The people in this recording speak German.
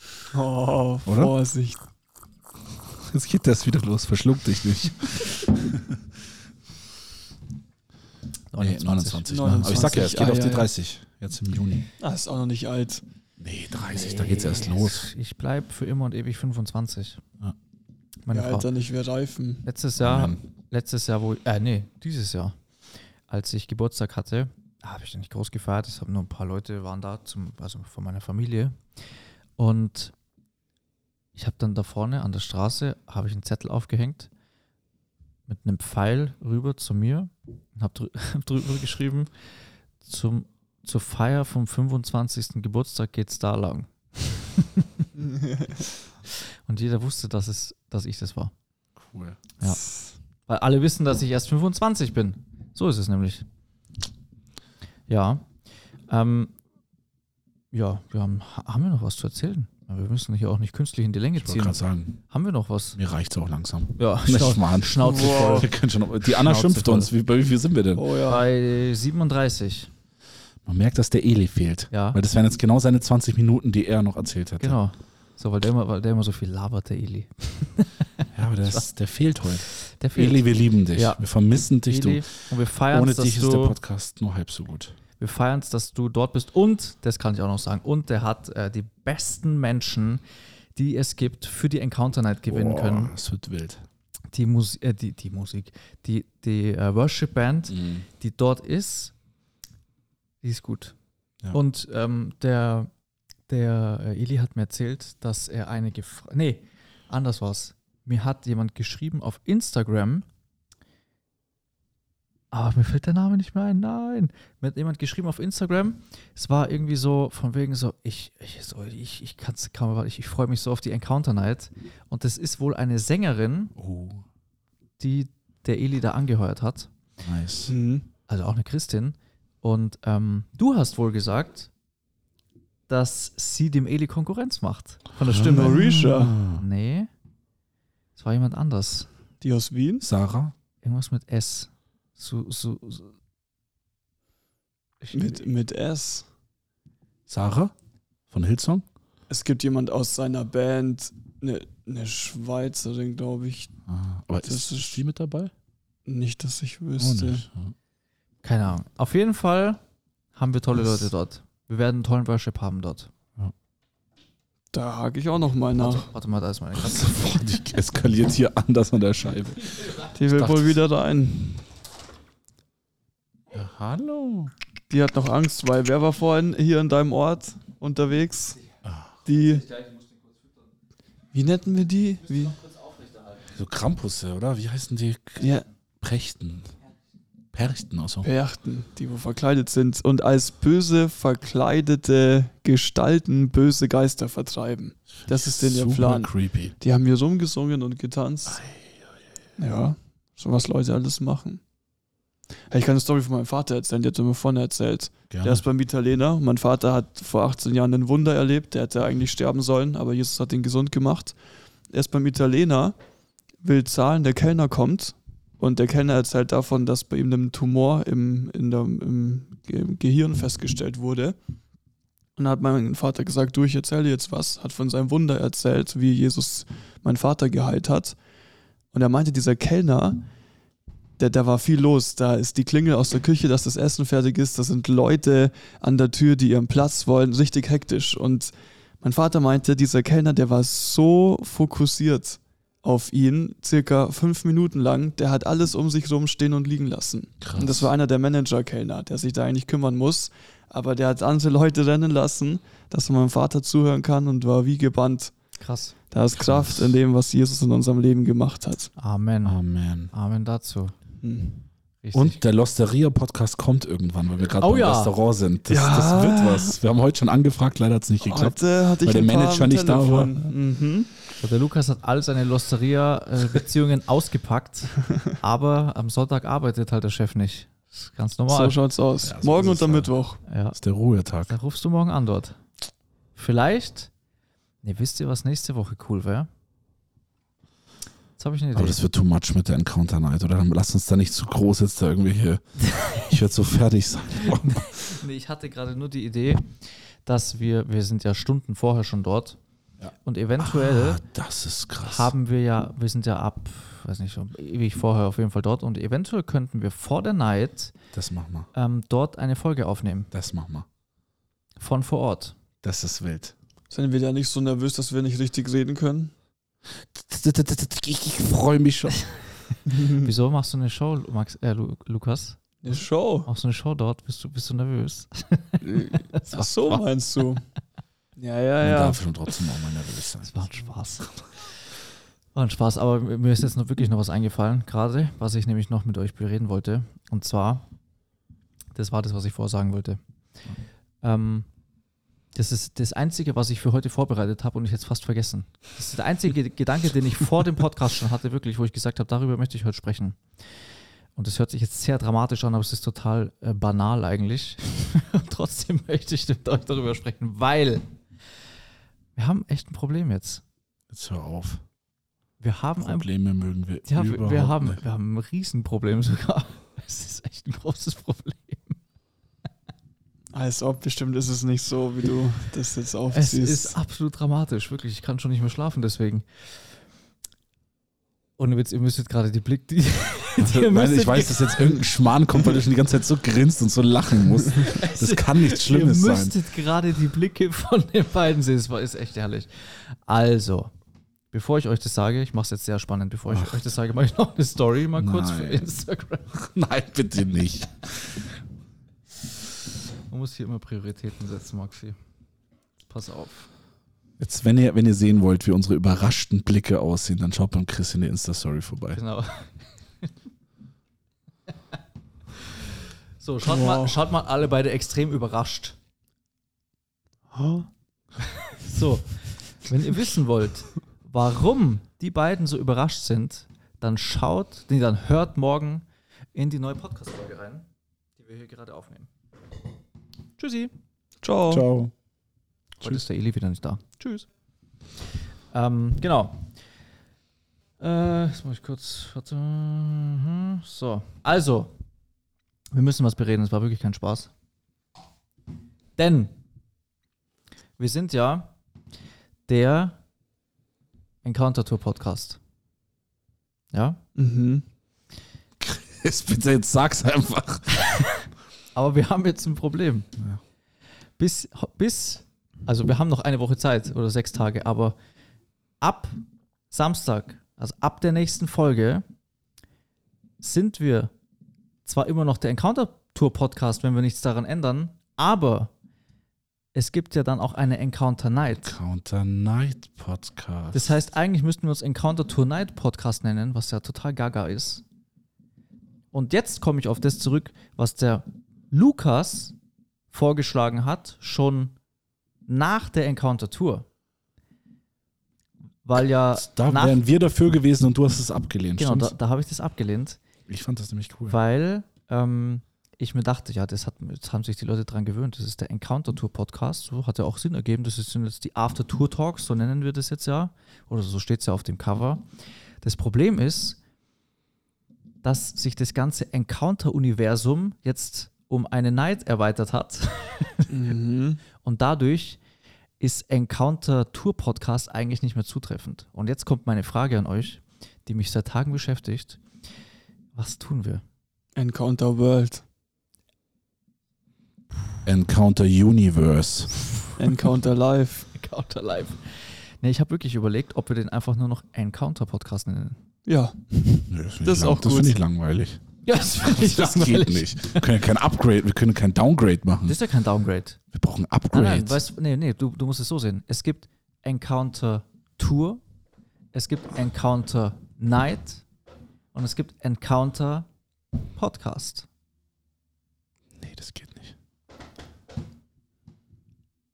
Oh, Oder? Vorsicht. Jetzt geht das wieder los. Verschluck dich nicht. Nee, 29. ne? Aber ich sag ja, es 29, geht ah, auf ja, die ja. 30. Jetzt im Juni. Ah, ist auch noch nicht alt. Nee, 30, da geht's erst los. Ich bleibe für immer und ewig 25. Ja. Meine ja, Frau. Alter, nicht wir reifen. Letztes Jahr, Amen. letztes Jahr, wo, äh, nee, dieses Jahr, als ich Geburtstag hatte, habe ich dann nicht groß gefeiert. Es haben nur ein paar Leute waren da, zum, also von meiner Familie. Und ich habe dann da vorne an der Straße, habe ich einen Zettel aufgehängt mit einem Pfeil rüber zu mir und habe drü drüber geschrieben, zum, zur Feier vom 25. Geburtstag geht's da lang. Und jeder wusste, dass, es, dass ich das war. Cool. Ja. Weil alle wissen, dass ich erst 25 bin. So ist es nämlich. Ja. Ähm, ja, wir haben, ha- haben wir noch was zu erzählen? Wir müssen hier auch nicht künstlich in die Länge Ich wollte ziehen. gerade sagen, Haben wir noch was? mir reicht's auch langsam. Ja, Nicht Schnau mal an. Schnauze Wow. voll. Noch, die Anna Schnauze schimpft voll. uns. Wie, bei wie viel sind wir denn? Oh ja. Bei 37. Man merkt, dass der Eli fehlt. Ja. Weil das wären jetzt genau seine 20 Minuten, die er noch erzählt hätte. Genau. So, weil der immer, weil der immer so viel labert, der Eli. Ja, aber der, ist, der fehlt heute. Der fehlt. Eli, wir lieben dich. Ja. Wir vermissen dich. Eli. Und wir Du. feiern Ohne dich ist der du, Podcast nur halb so gut. wir feiern es, dass du dort bist. Und, das kann ich auch noch sagen, und der hat äh, die besten Menschen, die es gibt, für die Encounter Night gewinnen Boah, können. Das wird wild. die, Musi äh, die, die Musik, die, die äh, Worship Band, die dort ist, die ist gut. Ja. Und ähm, der, der äh, Eli hat mir erzählt, dass er eine gefragt, nee, anders war's. Mir hat jemand geschrieben auf Instagram, aber mir fällt der Name nicht mehr ein, nein. Mir hat jemand geschrieben auf Instagram, es war irgendwie so von wegen so, ich, ich, so, ich, ich kann's kaum, ich, ich freue mich so auf die Encounter Night. Und das ist wohl eine Sängerin, Oh, die der Eli da angeheuert hat, nice. Mhm. also auch eine Christin. Und ähm, du hast wohl gesagt, dass sie dem Eli Konkurrenz macht. Von der Stimme. Marisha. Ah. Nee. Es war jemand anders. Die aus Wien? Sarah? Irgendwas mit S. So, so, so. Mit, mit S. Sarah? Von Hillsong? Es gibt jemand aus seiner Band, eine, eine Schweizerin, glaube ich. Ah, aber Das ist, ist- die mit dabei? Nicht, dass ich Oh, wüsste. nicht. Ja. keine Ahnung. Auf jeden Fall haben wir tolle Das- Leute dort. Wir werden einen tollen Worship haben dort. Da hake ich auch noch mal nach. Warte, warte mal, da ist meine Katze. Die eskaliert hier anders an der Scheibe. Die will wohl wieder rein. Ja, hallo. Die hat noch Angst, weil wer war vorhin hier in deinem Ort unterwegs? Die. Wie nennen wir die? Wie? So Krampusse, oder? Wie heißen die? Ja, Prechten. Perchten oder so. Perchten, die wo verkleidet sind und als böse verkleidete Gestalten böse Geister vertreiben. Das ist denn ihr Plan. creepy. Die haben hier rumgesungen und getanzt. Ja, so was Leute alles machen. Hey, ich kann eine Story von meinem Vater erzählen, die hat er mir vorne erzählt. Gerne. Der ist beim Italiener. Mein Vater hat vor 18 Jahren ein Wunder erlebt. Der hätte eigentlich sterben sollen, aber Jesus hat ihn gesund gemacht. Er ist beim Italiener, will zahlen, der Kellner kommt und der Kellner erzählt davon, dass bei ihm ein Tumor im, in der, im Ge- Gehirn festgestellt wurde. Und hat mein Vater gesagt, du, ich erzähle jetzt was, hat von seinem Wunder erzählt, wie Jesus meinen Vater geheilt hat. Und er meinte, dieser Kellner, der, da war viel los. Da ist die Klingel aus der Küche, dass das Essen fertig ist. Da sind Leute an der Tür, die ihren Platz wollen. Richtig hektisch. Und mein Vater meinte, dieser Kellner, der war so fokussiert auf ihn, circa fünf Minuten lang. Der hat alles um sich rum stehen und liegen lassen. Krass. Und das war einer der Manager-Kellner, der sich da eigentlich kümmern muss. Aber der hat andere Leute rennen lassen, dass er meinem Vater zuhören kann und war wie gebannt. Krass. Da ist Krass. Kraft in dem, was Jesus in unserem Leben gemacht hat. Amen. Amen. Amen dazu. Hm. Richtig. Und der Losteria-Podcast kommt irgendwann, weil wir gerade Oh beim ja. Restaurant sind. Das, Ja. das wird was. Wir haben heute schon angefragt, leider hat es nicht geklappt. Heute hatte ich Weil der Manager nicht da war. Mhm. Der Lukas hat all seine Losteria-Beziehungen ausgepackt, aber am Sonntag arbeitet halt der Chef nicht. Das ist ganz So normal. schaut's aus. Ja, so Morgen und es am halt. Mittwoch. ja. Das ist der Ruhetag. Da rufst du morgen an dort. Vielleicht, ne, wisst ihr, was nächste Woche cool wäre? Jetzt habe ich eine Idee. Aber das wird too much mit der Encounter Night, oder? Dann lass uns da nicht zu groß jetzt da irgendwelche. Ich werde so fertig sein. Nee, ich hatte gerade nur die Idee, dass wir, wir sind ja Stunden vorher schon dort Ja. und eventuell Ah, das ist krass. haben wir ja, wir sind ja ab, weiß nicht, schon ewig vorher auf jeden Fall dort und eventuell könnten wir vor der Night Das machen wir. ähm, dort eine Folge aufnehmen Das machen wir. von vor Ort. Das ist wild. Sind wir da nicht so nervös, dass wir nicht richtig reden können? Ich freue mich schon. Wieso machst du eine Show, Max, äh, Lu Lukas? Eine Show. Machst du eine Show dort? Bist du, bist du nervös? Ach so, meinst du? Ja, ja, Man ja. darf schon trotzdem auch mal nervös sein. Das war ein Spaß. War ein Spaß, aber mir ist jetzt noch wirklich noch was eingefallen, gerade, was ich nämlich noch mit euch bereden wollte. Und zwar, das war das, was ich vorsagen wollte. Ähm, das ist das Einzige, was ich für heute vorbereitet habe und ich jetzt fast vergessen. Das ist der einzige Gedanke, den ich vor dem Podcast schon hatte, wirklich, wo ich gesagt habe, darüber möchte ich heute sprechen. Und das hört sich jetzt sehr dramatisch an, aber es ist total äh, banal eigentlich. und trotzdem möchte ich mit euch darüber sprechen, weil wir haben echt ein Problem jetzt. Jetzt hör auf. Wir haben ein Probleme mögen wir ja, wir, haben, nicht. wir haben ein Riesenproblem sogar. Es ist echt ein großes Problem. Als ob, bestimmt ist es nicht so, wie du das jetzt Es aufziehst. ist absolut dramatisch, wirklich. Ich kann schon nicht mehr schlafen deswegen. Und ihr, ihr müsstet gerade die Blick, die, die ihr Nein, ich weiß, dass jetzt irgendein Schmarrn kommt, weil du schon die ganze Zeit so grinst und so lachen musst. Das kann nichts Schlimmes Ihr sein. müsstet gerade die Blicke von den beiden sehen. Es war ist echt herrlich. Also, bevor ich euch das sage, ich mache es jetzt sehr spannend, bevor ich euch das sage, mache ich noch eine Story mal kurz für Nein. Instagram. Nein, bitte nicht. Man muss hier immer Prioritäten setzen, Maxi. Pass auf. Jetzt, wenn ihr, wenn ihr sehen wollt, wie unsere überraschten Blicke aussehen, dann schaut beim Chris in der Insta-Story vorbei. Genau. so, schaut, Wow. mal, schaut mal alle beide extrem überrascht. So, wenn ihr wissen wollt, warum die beiden so überrascht sind, dann schaut, nee, dann hört morgen in die neue Podcast-Folge rein, die wir hier gerade aufnehmen. Tschüssi. Ciao. Ciao. Heute ist der Eli wieder nicht da. Tschüss. Ähm, genau. Äh, jetzt muss ich kurz. Warte. So. Also, wir müssen was bereden. Es war wirklich kein Spaß. Denn wir sind ja der Encounter Tour Podcast. Ja? Mhm. Jetzt bitte, jetzt sag's einfach. Aber wir haben jetzt ein Problem. Ja. Bis, bis, also wir haben noch eine Woche Zeit oder sechs Tage, aber ab Samstag, also ab der nächsten Folge, sind wir zwar immer noch der Encounter Tour Podcast, wenn wir nichts daran ändern, aber es gibt ja dann auch eine Encounter Night. Counter Night Podcast. Das heißt, eigentlich müssten wir uns Encounter Tour Night Podcast nennen, was ja total gaga ist. Und jetzt komme ich auf das zurück, was der Lukas vorgeschlagen hat, schon nach der Encounter Tour. Weil ja Da nach, wären wir dafür gewesen und du hast es abgelehnt. genau, da, stimmt's? da habe ich das abgelehnt, ich fand das nämlich cool. weil ähm, ich mir dachte, ja, das hat, jetzt haben sich die Leute dran gewöhnt. Das ist der Encounter Tour Podcast. So hat ja auch Sinn ergeben. Das sind jetzt die After Tour Talks, so nennen wir das jetzt ja. Oder so steht es ja auf dem Cover. Das Problem ist, dass sich das ganze Encounter-Universum jetzt um eine Night erweitert hat. Mhm. Und dadurch ist Encounter Tour Podcast eigentlich nicht mehr zutreffend. Und jetzt kommt meine Frage an euch, die mich seit Tagen beschäftigt. Was tun wir? Encounter World. Encounter Universe. Encounter Live. Encounter Live. Nee, ich habe wirklich überlegt, ob wir den einfach nur noch Encounter Podcast nennen. Ja, Nee, Das ich ist auch Das gut. finde ich langweilig. Ja, das Das geht nicht. Wir können ja kein Upgrade, wir können kein Downgrade machen. Das ist ja kein Downgrade. wir brauchen Nein, Upgrade. nein, weißt, nee, nee, du, du musst es so sehen. Es gibt Encounter Tour, es gibt Encounter Night und es gibt Encounter Podcast. nee, das geht nicht.